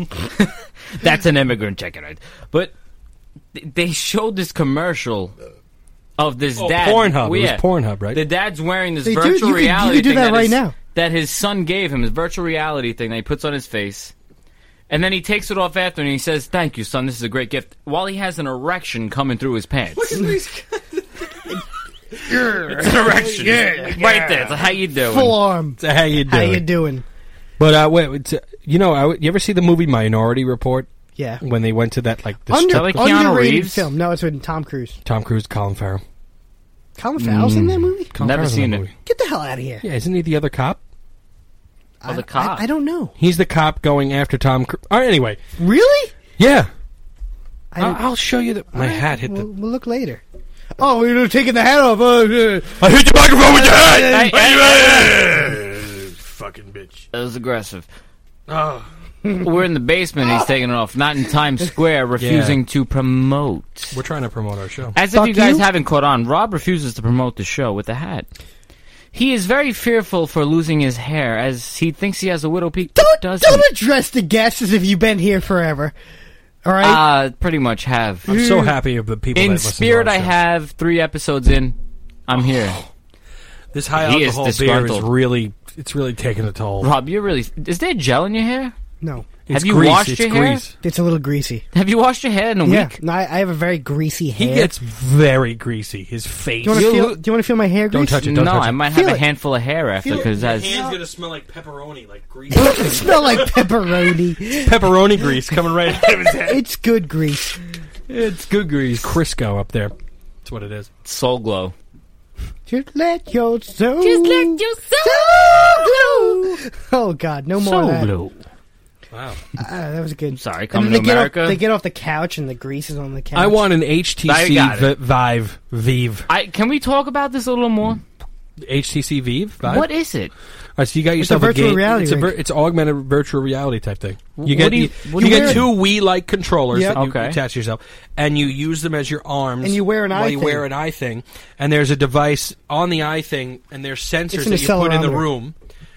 That's an immigrant checking it. But th- they showed this commercial of this Oh, dad. Pornhub. Well, It was Pornhub, right? The dad's wearing this They do- you virtual could- you reality could do thing that right his, now. that his son gave him, his virtual reality thing that he puts on his face. And then he takes it off after and he says, Thank you, son, this is a great gift. While he has an erection coming through his pants. it's an erection. Right there. It's like, how you doing? Full arm. So how you How doing? you doing? But uh, wait, wait, t- you know, I w- you ever see the movie Minority Report? Yeah. When they went to that like the Under, strip- like Keanu underrated Reeves? film. No, it's with Tom Cruise. Tom Cruise, Colin Farrell. Colin Farrell's in that movie. Colin Never Farrell's in seen that it. movie. Get the hell out of here. Yeah, isn't he the other cop? Oh, the I- cop. I, I don't know. He's the cop going after Tom. Cruise. All right, anyway, Really? yeah. I I, don't- I'll show you the. My hat hit We'll, the. we'll look later. Oh, we are taking the hat off. Uh, uh, I hit the microphone with the hat. Hey, hey, hey, Fucking bitch. that was aggressive. Oh. We're in the basement. He's taking it off, not in Times Square, refusing to promote. We're trying to promote our show. As if Fuck you guys you. haven't caught on, Rob refuses to promote the show with the hat. He is very fearful for losing his hair, as he thinks he has a widow peak. don't does don't address the guests as if you've been here forever. All right. Uh, pretty much have. I'm so happy of the people. that In listen to spirit, our I show. Oh. have three episodes in. I'm here. this high He is alcohol beer is disgruntled. really. It's really taking a toll. Rob, you're really. Is there gel in your hair? no, It's have you grease, washed it's your hair? grease. it's a little greasy. Have you washed your hair in a Yeah. week? No, I, I have a very greasy He hair. gets very greasy. His face. do you want to You- feel? Do you want to feel my hair? Don't grease? touch it. No, Don't touch I it. might Feel have a it. handful of hair after Feel it. because that's gonna smell like pepperoni, like grease. It smell like pepperoni. pepperoni grease coming right out of his head. It's good grease. It's good grease, Crisco up there. That's what it is. soul glow. Just let your soul. Just let your soul soul glow. Oh God, no more. of Soul that. glow. Wow. Ah, that was good. Sorry, And coming then they to get, off, America. they get off the couch and the grease is on the couch. I want an I HTC got v- Vive Vive I can we talk about this a little more? HTC Vive. Vive? What is it? All right, so you got It's a yourself virtual game- reality It's, a vir- rig. it's augmented virtual reality type thing. You What get do you, you- what do you you get wear? two Wii like controllers Yep. that you Okay. attach to yourself, and you use them as your arms. And you wear an while eye you wear thing. an eye thing, and there's a device on the eye thing, and there's sensors an that you put in the accelerometer. room,